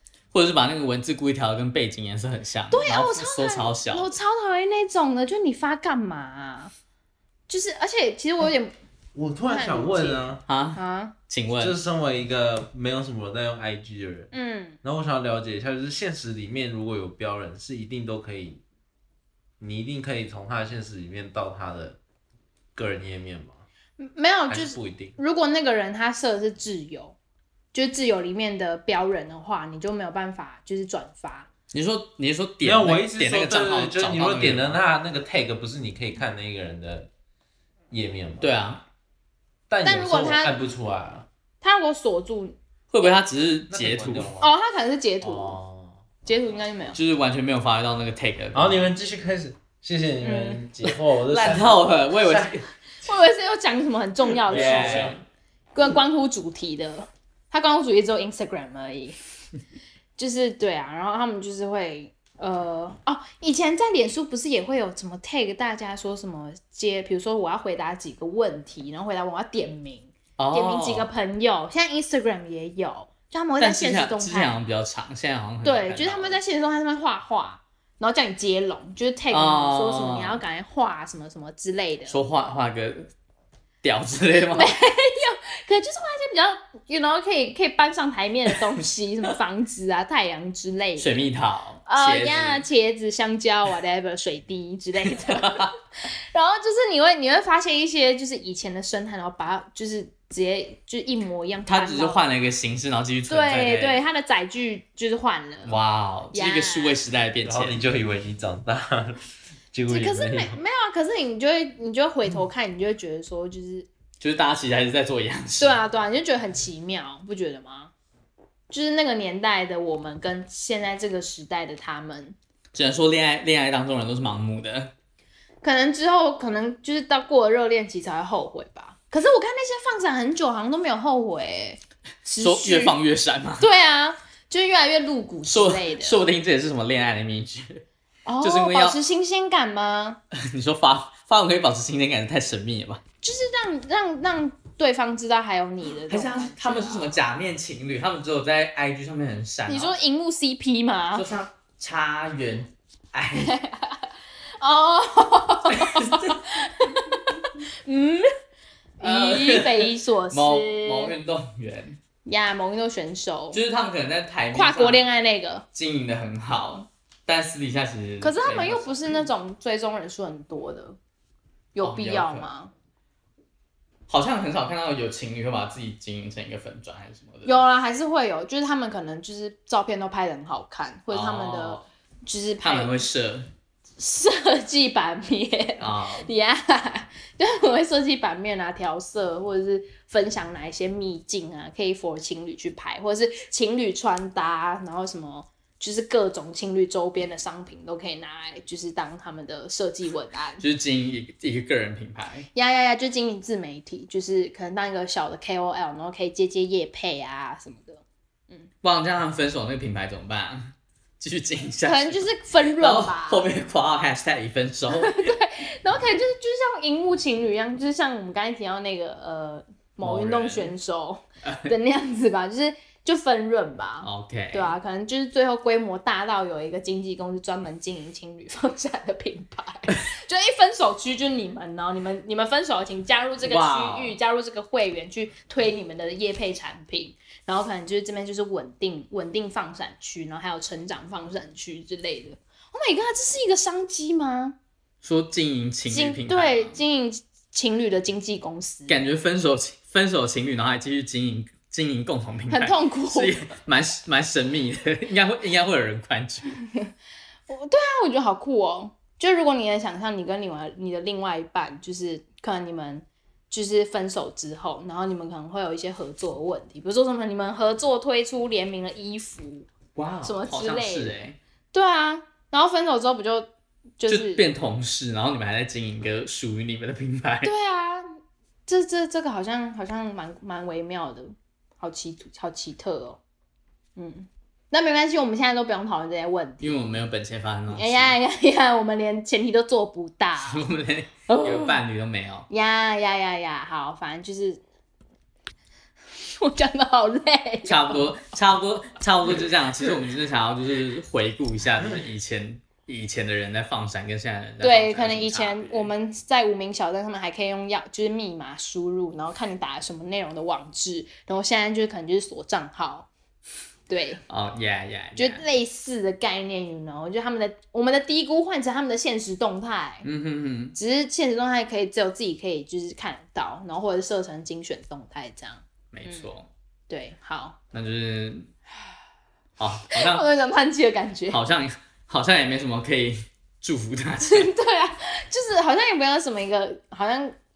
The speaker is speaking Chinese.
或者是把那个文字故意调的跟背景颜色很像，对啊然后我缩超小，我超讨厌那种的，就你发干嘛啊、就是，而且其实我有点我突然想问啊，啊？啊，请就问是身为一个没有什么在用 IG 的人，嗯，然后我想要了解一下，就是现实里面如果有标人，是一定都可以，你一定可以从他的现实里面到他的个人页面吗？没有，还哦就是不一定。如果那个人他设的是自由，就是自由里面的标人的话，你就没有办法就是转发。你说你是说没点有，那我意思是点那说，个对账号对，找到那个人吗，就是你如果点了他那个 tag，不是你可以看那个人的页面吗？对，啊，但但有如时果候我他看不出来啊，他如果锁住，会不会他只是那可截以图关，掉吗哦，他可能是截图，哦。截图应该就没有。就是完全没有发挥到那个 take 的功能。然后你们继续开始，谢谢你嗯们解惑我的烂三透了，我以为三我以为是要讲什么很重要的事情 Yeah 关关乎主题的，他关乎主题只有 Instagram 而 已。就是对啊，然后他们就是会呃哦，以前在脸书不是也会有什么 tag 大家说什么接，比如说我要回答几个问题，然后回答我要点名，点名几个哦，朋友，现在 Instagram 也有，就他们会在但之现前实动之前好态，像比较长，现在好像很少对，看就是他到们在现实动态上面画画，然后叫你接龙，就是 tag 你哦说什么你要赶快画什么什么之类的，说画画个屌之类的吗？可能就是画一些比较，you know，可以可以搬上台面的东西， 什么房子啊、太阳之类的。水蜜桃，呃呀，茄子，茄子、香蕉、whatever、水滴之类的， 然后就是你会你会发现一些就是以前的生态，然后把它就是直接就一模一样搬他到。只是换了一个形式，然后继续存在那对里。对，它的载具就是换了。哇哦，这是一个数位时代的变 然后你迁。就以为你长大了， 结果也可是没没有。没有啊，可是你就会你就会回头看，你就会觉得说，就是就是大家其实还是在做一样事。对啊对啊，你就觉得很奇妙，不觉得吗？就是那个年代的我们跟现在这个时代的他们，只能说恋爱恋爱当中人都是盲目的，可能之后可能就是到过了热恋期才会后悔吧。可是我看那些放闪很久，好像都没有后悔、欸，持说续越放越闪嘛。对啊，就是越来越露骨之说类的，说不定这也是什么恋爱的秘诀。哦，就是因为要保持新鲜感吗？ 你说发发文可以保持新鲜感，太神秘了吧？就是让让让对方知道还有你的这还种是感觉，他们他们是什么啊假面情侣？他们只有在 IG 上面很闪。你然说啊荧幕 CP 后吗就？像叉圆哎 I，哦，嗯，呃咦，匪夷所思某某运动员，呀，某运动选手，就是他们可能在台面跨国上恋爱那个，经营的很好，但私底下其实可是他们又是不是那种追踪人数很多的，哦有必要吗？好像很少看到有情侣会把自己经营成一个粉砖还是什么的。有啦，还是会有，就是他们可能就是照片都拍的很好看，或者他们的哦就是他拍们会设设计版面。啊，呀、 就是我会设计版面啊、调色，或者是分享哪一些秘境啊，可以 for 情侣去拍，或者是情侣穿搭，然后什么就是各种情侣周边的商品都可以拿来，就是当他们的设计文案。就是经营一个一个个人品牌。呀呀呀，就经营自媒体，就是可能当一个小的 KOL，然后可以接接业配啊什么的，不然这样他们分手那个品牌怎么办、啊？继续经营下可去，能就是分润然后吧。后面括号 hashtag 已分 手，然后可能就是就像荧幕情侣一样，就是像我们刚才提到那个呃某某运动人选 手的那样子吧，就是就分润吧。 OK，对，啊，可能就是最后规模大到有一个经纪公司专门经营情侣放闪的品牌， 就一分手区就是你们哦，你们你们分手请加入这个哇哦区域，加入这个会员去推你们的业配产品，然后可能就是这边就是稳定稳定放闪区，然后还有成长放闪区之类的。Oh my god，这是一个商机吗？说经营情侣经品牌对嘛，经营情侣的经纪公司感觉分手分手情侣，然后还继续经营经营共同品牌，很痛苦，是一蛮蛮神秘的，应该会应该会有人 关注。我觉得好酷哦！就如果你能想象你跟另外你的另外一半，就是可能你们就是分手之后，然后你们可能会有一些合作的问题，比如说什么你们合作推出联名的衣服，哇，什么好之像类是的哎、对啊，然后分手之后不就就就是变同事，然后你们还在经营一个属于你们的品牌，对啊，这这这个好像好像蛮蛮微妙的，好奇好奇特哦，嗯，那没关系，我们现在都不用讨论这些问题。因为我们没有本钱发生东西，哎呀呀呀，我们连前提都做不到。 我们连哦有伴侣都没有。呀呀呀呀，好，反正就是我讲的好累，差不多，差不多，差不多就这样。其实我们真的想要就是回顾一下，就是以前以前的人在放闪跟现在的人在放闪对，有可能什么以差别前我们在无名小站上面还可以用钥，就是密码输入，然后看你打了什么内容的网址，然后现在就是可能就是锁账号，对，哦，yeah yeah，, 就 yeah 类似的概念，you know，就他们的我们的低估换成他们的现实动态，嗯哼哼，只是现实动态可以只有自己可以就是看得到，然后或者是设成精选动态这样，没错，对，好，那就是哦，好我像有一种叹气的感觉。好像好像也没什么可以祝福大家。对啊，就是好像也没有什么一个，好像